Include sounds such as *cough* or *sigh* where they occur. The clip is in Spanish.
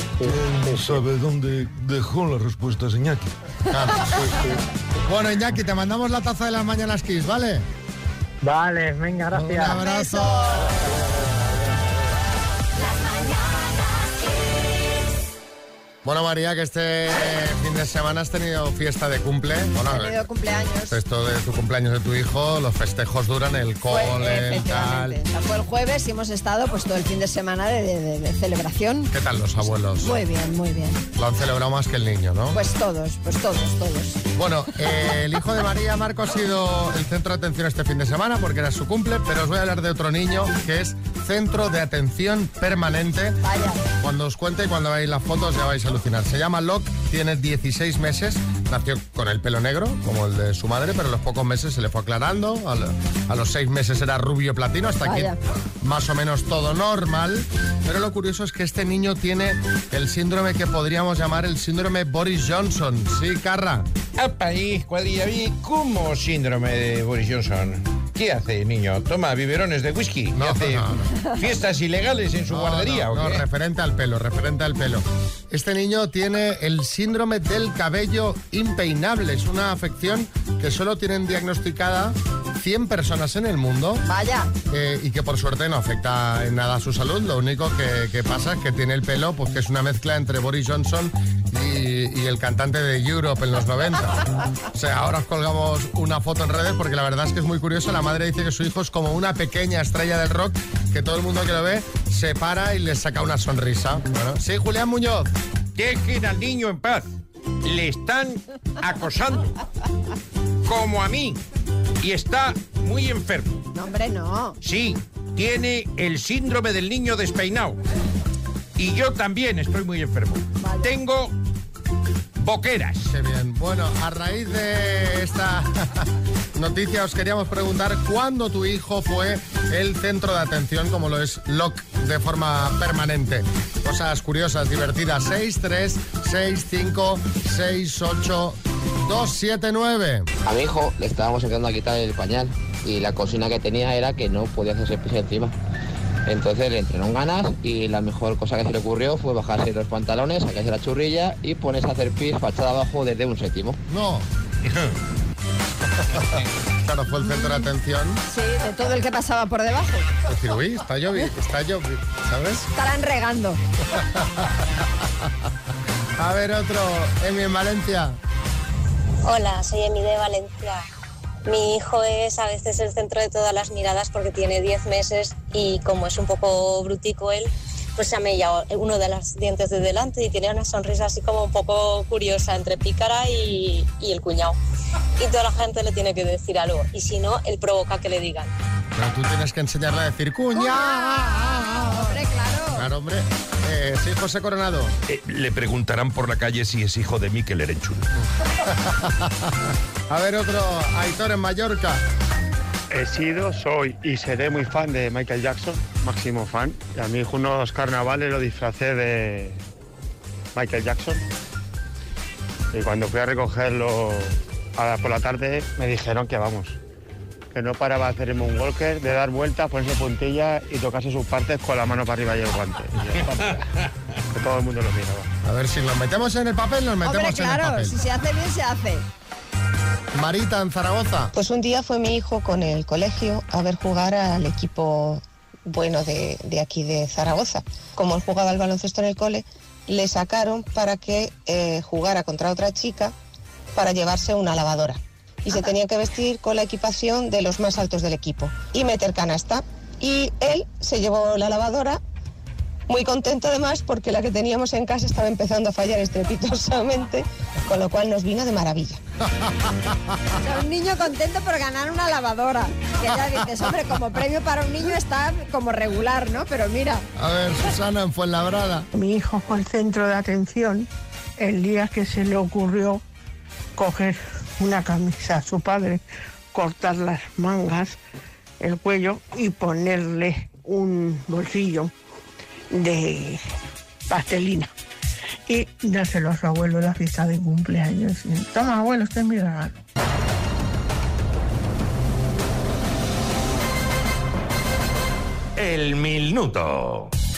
Sí, sí, No sí, sabe dónde dejó la respuesta Iñaki. claro. Ah, sí. Bueno, Iñaki, te mandamos la taza de las mañanas Kiss, ¿vale? Vale, venga, Un gracias. abrazo. Las mañanas Kiss. Bueno, María, que este eh, fin de semana has tenido fiesta de cumple. Bueno, Ha tenido *laughs* cumpleaños. esto de tu cumpleaños de tu hijo, los festejos duran, el Fue- cole, el tal. Pues, efectivamente. O sea, Fue el jueves y hemos estado pues todo el fin de semana de, de- de- de celebración. ¿Qué tal los abuelos? Muy bien, muy bien. Lo han celebrado más que el niño, ¿no? Pues todos, pues todos, todos. Bueno, eh, el hijo de María Marco ha sido el centro de atención este fin de semana porque era su cumple, pero os voy a hablar de otro niño que es centro de atención permanente. Vaya. Cuando os cuente y cuando veáis las fotos ya vais a alucinar. Se llama Locke, tiene 16 meses, nació con el pelo negro, como el de su madre, pero a los pocos meses se le fue aclarando. A, lo- a los seis meses era rubio platino, hasta aquí Vaya. más o menos todo normal. Pero lo curioso es que este niño tiene el síndrome que podríamos llamar el síndrome Boris Johnson. Sí, Carra. país, cuadrilla vi, como síndrome de Boris Johnson. ¿Qué hace, niño? ¿Toma biberones de whisky? ¿Y No, hace no, fiestas ilegales en su No, guardería no, o qué? no, referente al pelo, referente al pelo. Este niño tiene el síndrome del cabello impeinable. Es una afección que solo tienen diagnosticada 100 personas en el mundo. Vaya. eh, y que por suerte no afecta en nada a su salud. Lo único que, que pasa es que tiene el pelo, pues que es una mezcla entre Boris Johnson y, y el cantante de Europe en los 90. O sea, ahora os colgamos una foto en redes porque la verdad es que es muy curioso. La madre dice que su hijo es como una pequeña estrella del rock que todo el mundo que lo ve se para y le saca una sonrisa. Bueno, sí, Julián Muñoz. Dejen al niño en paz. Le están acosando. Como a mí. Y está muy enfermo. No, hombre, no. Sí, tiene el síndrome del niño despeinado. Y yo también estoy muy enfermo. Vale. Tengo boqueras. Qué bien. Bueno, a raíz de esta *laughs* noticia os queríamos preguntar cuándo tu hijo fue el centro de atención, como lo es LOC, de forma permanente. Cosas curiosas, divertidas. 6, 3, 6, 5, 6, 8, 2, 7, 9. A mi hijo le estábamos intentando quitar el pañal y la cocina que tenía era que no podía hacerse pis encima. Entonces le entraron ganas y la mejor cosa que se le ocurrió fue bajarse los pantalones, sacarse la churrilla y ponerse a hacer pis fachada abajo desde un séptimo. No. *laughs* Claro, fue el centro de atención. Sí, de todo el que pasaba por debajo. Es decir, uy, está lloviendo, está lloviendo, ¿sabes? Estarán regando. *laughs* A ver, otro. Emi en Valencia. Hola, soy Emi de Valencia. Mi hijo es a veces el centro de todas las miradas porque tiene 10 meses y como es un poco brutico él, pues se ha mellado uno de los dientes de delante y tiene una sonrisa así como un poco curiosa entre pícara y, y el cuñado. Y toda la gente le tiene que decir algo y si no, él provoca que le digan. Pero tú tienes que enseñarle a decir uh! cuña. Hombre, claro. Claro, hombre. Eh, sí, José Coronado. Eh, le preguntarán por la calle si es hijo de Miquel Erenchun. A ver, otro. Aitor en Mallorca. He sido, soy y seré muy fan de Michael Jackson, máximo fan. Y a mi hijo unos carnavales lo disfracé de Michael Jackson. Y cuando fui a recogerlo a la- por la tarde me dijeron que vamos, que no paraba de hacer el moonwalker, de dar vueltas, ponerse puntilla y tocarse sus partes con la mano para arriba y el guante. Y ya está. que todo el mundo lo miraba. A ver si nos metemos en el papel, nos metemos Hombre, en el claro. papel. Si se hace bien, se hace. Marita en Zaragoza. Pues un día fue mi hijo con el colegio a ver jugar al equipo bueno de, de aquí de Zaragoza. Como él jugaba al baloncesto en el cole, le sacaron para que eh, jugara contra otra chica para llevarse una lavadora. Y se tenía que vestir con la equipación de los más altos del equipo y meter canasta. Y él se llevó la lavadora muy contento además porque la que teníamos en casa estaba empezando a fallar estrepitosamente, con lo cual nos vino de maravilla. O sea, un niño contento por ganar una lavadora. Que ya dices, hombre, como premio para un niño está como regular, ¿no? Pero mira. A ver, Susana en Fuenlabrada. Mi hijo fue el centro de atención el día que se le ocurrió coger una camisa a su padre, cortar las mangas, el cuello y ponerle un bolsillo de pastelina y dárselo a su abuelo en la fiesta de cumpleaños. Y, Toma, abuelo, este es mi regalo. El minuto.